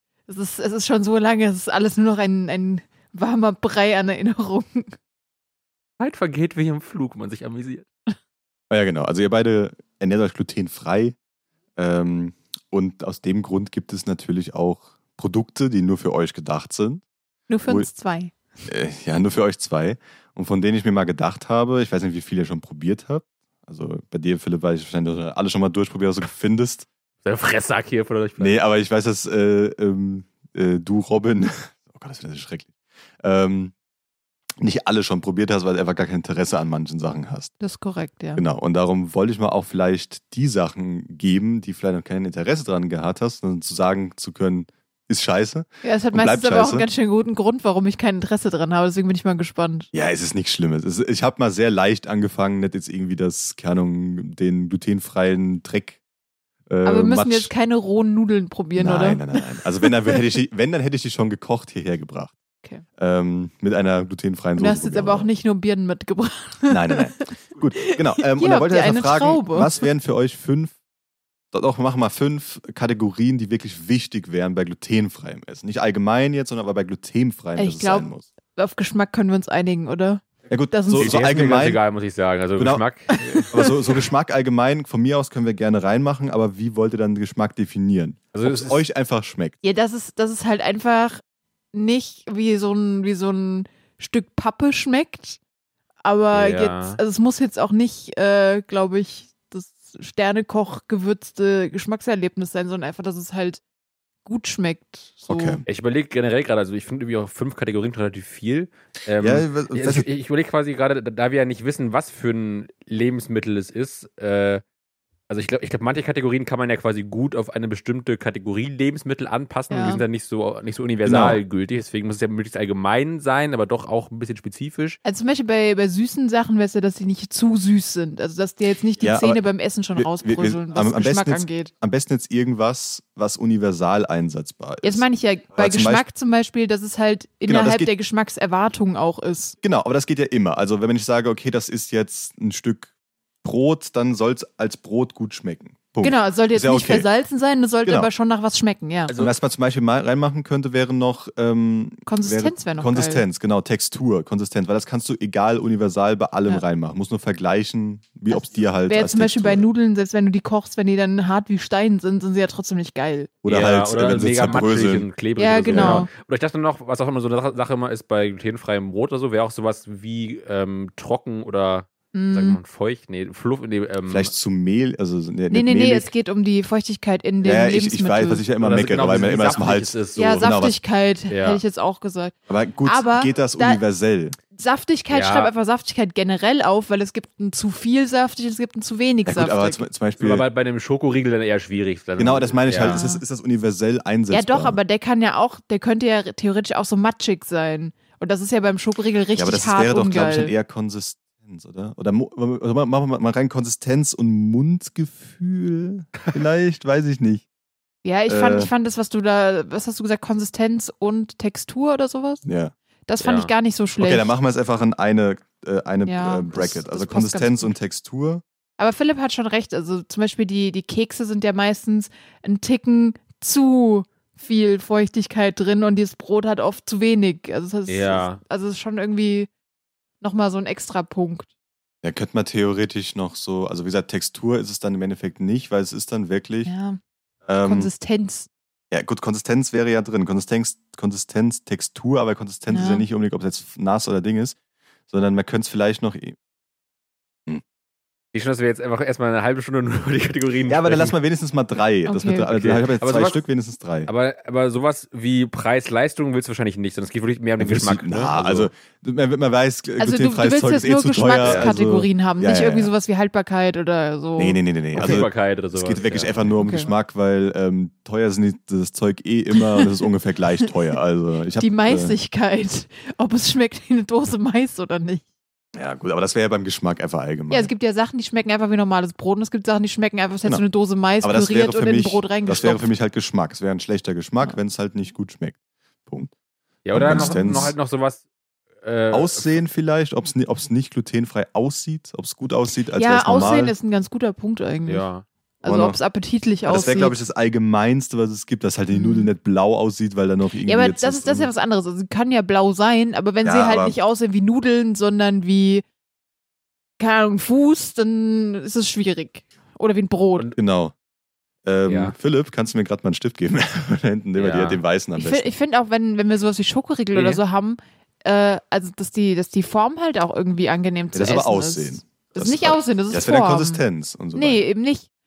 Es ist, es ist schon so lange, es ist alles nur noch ein, ein warmer Brei an Erinnerungen. Zeit vergeht wie im Flug, man sich amüsiert. Ah Ja, genau. Also ihr beide ernährt euch glutenfrei. Ähm, und aus dem Grund gibt es natürlich auch Produkte, die nur für euch gedacht sind. Nur für Wohl- uns zwei. Äh, ja, nur für euch zwei. Und von denen ich mir mal gedacht habe, ich weiß nicht, wie viele ihr schon probiert habt. Also bei dir, Philipp, weiß ich wahrscheinlich dass du alle schon mal durchprobiert, was du findest. Der Fresssack hier von euch. Nee, aber ich weiß, dass äh, ähm, äh, du, Robin, oh Gott, das ist schrecklich, ähm, nicht alle schon probiert hast, weil du einfach gar kein Interesse an manchen Sachen hast. Das ist korrekt, ja. Genau. Und darum wollte ich mal auch vielleicht die Sachen geben, die vielleicht noch kein Interesse dran gehabt hast, sondern zu sagen zu können, ist scheiße. Ja, es hat Und meistens bleibt aber auch scheiße. einen ganz schön guten Grund, warum ich kein Interesse dran habe. Deswegen bin ich mal gespannt. Ja, es ist nichts Schlimmes. Es, ist- ich habe mal sehr leicht angefangen, nicht jetzt irgendwie das, keine Ahnung, den glutenfreien Dreck. Äh, Aber wir müssen Matsch. jetzt keine rohen Nudeln probieren, nein, oder? Nein, nein, nein. Also wenn, dann hätte ich die, wenn, dann hätte ich die schon gekocht hierher gebracht. Okay. Ähm, mit einer glutenfreien Du Soße. genau. hast jetzt aber auch nicht nur Birnen mitgebracht. Nein, nein, nein. Gut, genau. Ähm, Hier und da habt wollte ihr ich erst mal eine fragen, Traube. was wären für euch fünf, doch machen wir mal fünf Kategorien, die wirklich wichtig wären bei glutenfreiem Essen. Nicht allgemein jetzt, sondern aber bei glutenfreiem, Ich dass es glaub- sein muss. Auf Geschmack können wir uns einigen, oder? Ja gut, das sind so, Die so Idee ist mir ganz allgemein, egal, muss ich sagen. Also Genau. Geschmack. aber so, so Geschmack allgemein, von mir aus können wir gerne reinmachen, aber wie wollt ihr dann Geschmack definieren? Also Ob es es ist- euch einfach schmeckt. Ja, das ist, das ist halt einfach nicht wie so ein, wie so ein Stück Pappe schmeckt. Aber Ja. jetzt, also es muss jetzt auch nicht, äh, glaube ich, das Sternekoch gewürzte Geschmackserlebnis sein, sondern einfach, dass es halt gut schmeckt. So. Okay. Ich überlege generell gerade, also ich finde irgendwie auch fünf Kategorien relativ viel. Ähm, Ja, was- Also ich ich überlege quasi gerade, da- da wir ja nicht wissen, was für ein Lebensmittel es ist, äh, also ich glaube, ich glaub, manche Kategorien kann man ja quasi gut auf eine bestimmte Kategorie Lebensmittel anpassen und Ja. die sind dann nicht so, nicht so universal Genau. gültig, deswegen muss es ja möglichst allgemein sein, aber doch auch ein bisschen spezifisch. Also zum Beispiel bei, bei süßen Sachen wäre es ja, dass die nicht zu süß sind. Also dass dir jetzt nicht die Ja, aber Zähne beim Essen schon wir- wir- rausbröseln, wir- was am- am Geschmack besten jetzt- angeht. am besten jetzt irgendwas, was universal einsetzbar ist. Jetzt meine ich ja bei zum Genau, Geschmack zum Beispiel, dass es halt das innerhalb geht- der Geschmackserwartung auch ist. Genau, aber das geht ja immer. Also wenn ich sage, okay, das ist jetzt ein Stück Brot, dann soll es als Brot gut schmecken. Punkt. Genau, es sollte Ist jetzt ja nicht okay. versalzen sein, es sollte Genau. Also, aber schon nach was schmecken, ja. Und was man zum Beispiel mal reinmachen könnte, wäre noch ähm, Konsistenz also wäre noch geil. Konsistenz, genau, Textur, Konsistenz, weil das kannst du egal universal bei allem Ja. reinmachen. Muss nur vergleichen, wie Das ob es dir halt. Wäre als zum Beispiel bei Textur- Nudeln, selbst wenn du die kochst, wenn die dann hart wie Stein sind, sind sie ja trotzdem nicht geil. Oder Ja, halt, oder wenn sie mega matschig zerbröseln. und klebrig. Ja, oder so, genau. Oder ich dachte noch, was auch immer so eine Sache immer ist bei glutenfreiem Brot oder so, wäre auch sowas wie ähm, trocken oder Mm. sagen wir mal feucht, nee, fluff, nee, ähm, Vielleicht zu Mehl, also Nee, nee, nee, nee, mehlig. es geht um die Feuchtigkeit in den ja, ich, Lebensmitteln. ich weiß, was ich ja immer oder so- meckere, genau, weil mir wie immer das im saftig Hals. es ist, so. ja, genau, was- Saftigkeit Ja. hätte ich jetzt auch gesagt. Aber gut, Aber geht das da- universell? Saftigkeit, Ja. schreib einfach Saftigkeit generell auf, weil es gibt ein zu viel saftig und es gibt ein zu wenig Ja, gut, aber saftig. zum, zum Ist Aber Beispiel. bei, bei einem Schokoriegel dann eher schwierig. Dann Genau, das meine ich ja. halt. Ist das, ist das universell einsetzbar? ja, doch, aber der kann ja auch, der könnte ja theoretisch auch so matschig sein. Und das ist ja beim Schokoriegel richtig Ja, aber das hart wäre doch, glaube ungeil. ich, dann eher Konsistenz, oder? Oder mo- also ma- machen wir mal rein Konsistenz und Mundgefühl vielleicht, weiß ich nicht. Ja, ich fand, Äh. ich fand das, was du da, was hast du gesagt, Konsistenz und Textur oder sowas? Ja. Das fand Ja. ich gar nicht so schlecht. Okay, dann machen wir es einfach in eine, äh, eine Ja, äh, Bracket. das- das also passt ganz Konsistenz gut. und Textur. Aber Philipp hat schon recht. Also zum Beispiel die, die Kekse sind ja meistens ein Ticken zu viel Feuchtigkeit drin und dieses Brot hat oft zu wenig. Also es ist, Ja. also es ist schon irgendwie nochmal so ein extra Punkt. Ja, könnte man theoretisch noch so, also wie gesagt, Textur ist es dann im Endeffekt nicht, weil es ist dann wirklich. Ja, ähm, Konsistenz. ja gut, Konsistenz wäre ja drin. Konsistenz, Konsistenz Textur, aber Konsistenz Ja. ist ja nicht unbedingt, ob es jetzt nass oder Ding ist, sondern man könnte es vielleicht noch. e- Ja, Ich schon, dass wir jetzt einfach erstmal eine halbe Stunde nur über die Kategorien aber dann lass sprechen. mal wenigstens mal drei. Das Okay. mit, also, Okay. Ich habe jetzt Aber zwei sowas- Stück, wenigstens drei. Aber, aber sowas wie Preis-Leistung willst du wahrscheinlich nicht, sondern es geht wirklich mehr um den Dann würdest Geschmack. du- ne? Na, also, man, man weiß, Also du, du glutenfreies willst Zeug ist jetzt eh nur zu teuer. Also, Geschmackskategorien haben, Ja, nicht ja, irgendwie ja. sowas wie Haltbarkeit oder so. nee, nee, nee, nee, nee. Also, Verfügbarkeit oder sowas. es geht wirklich ja. einfach nur um Okay. Geschmack, weil ähm, teuer sind die, das Zeug eh immer und es ist ungefähr gleich teuer. Also, ich hab, Die Maisigkeit, ob es schmeckt wie eine Dose Mais oder nicht. Äh, ja, gut, aber das wäre ja beim Geschmack einfach allgemein. Ja, es gibt ja Sachen, die schmecken einfach wie normales Brot und es gibt Sachen, die schmecken einfach, als hättest du Genau. eine Dose Mais aber das wäre püriert für und in mich, Brot das wäre reingestopft. für mich halt Geschmack. Es wäre ein schlechter Geschmack, Ja. wenn es halt nicht gut schmeckt. Punkt. Ja, oder noch, Konsistenz. noch halt noch sowas. Äh, Aussehen vielleicht, ob es nicht glutenfrei aussieht, ob es gut aussieht, als wäre ja, es normal. Aussehen ist ein ganz guter Punkt eigentlich. Ja. Also Aber ob es appetitlich Aber das wäre, aussieht. glaube ich, das Allgemeinste, was es gibt, dass halt die Mhm. Nudel nicht blau aussieht, weil da noch irgendwie. ja, aber jetzt das ist, das ist ja was anderes. Also, sie kann ja blau sein, aber wenn Ja, sie halt aber- nicht aussehen wie Nudeln, sondern wie, keine Ahnung, Fuß, dann ist es schwierig. Oder wie ein Brot. Genau. Ähm, Ja. Philipp, kannst du mir gerade mal einen Stift geben? Von hinten nehmen wir Ja. dir den weißen am Ich besten. finde ich find auch, wenn, wenn wir sowas wie Schokoriegel Nee. oder so haben, äh, also dass die, dass die Form halt auch irgendwie angenehm zu das ist essen aber ist. Aussehen. Das Das- halt- ist nicht Aussehen, das ist das wäre Form. dann Konsistenz und so nee, eben nicht.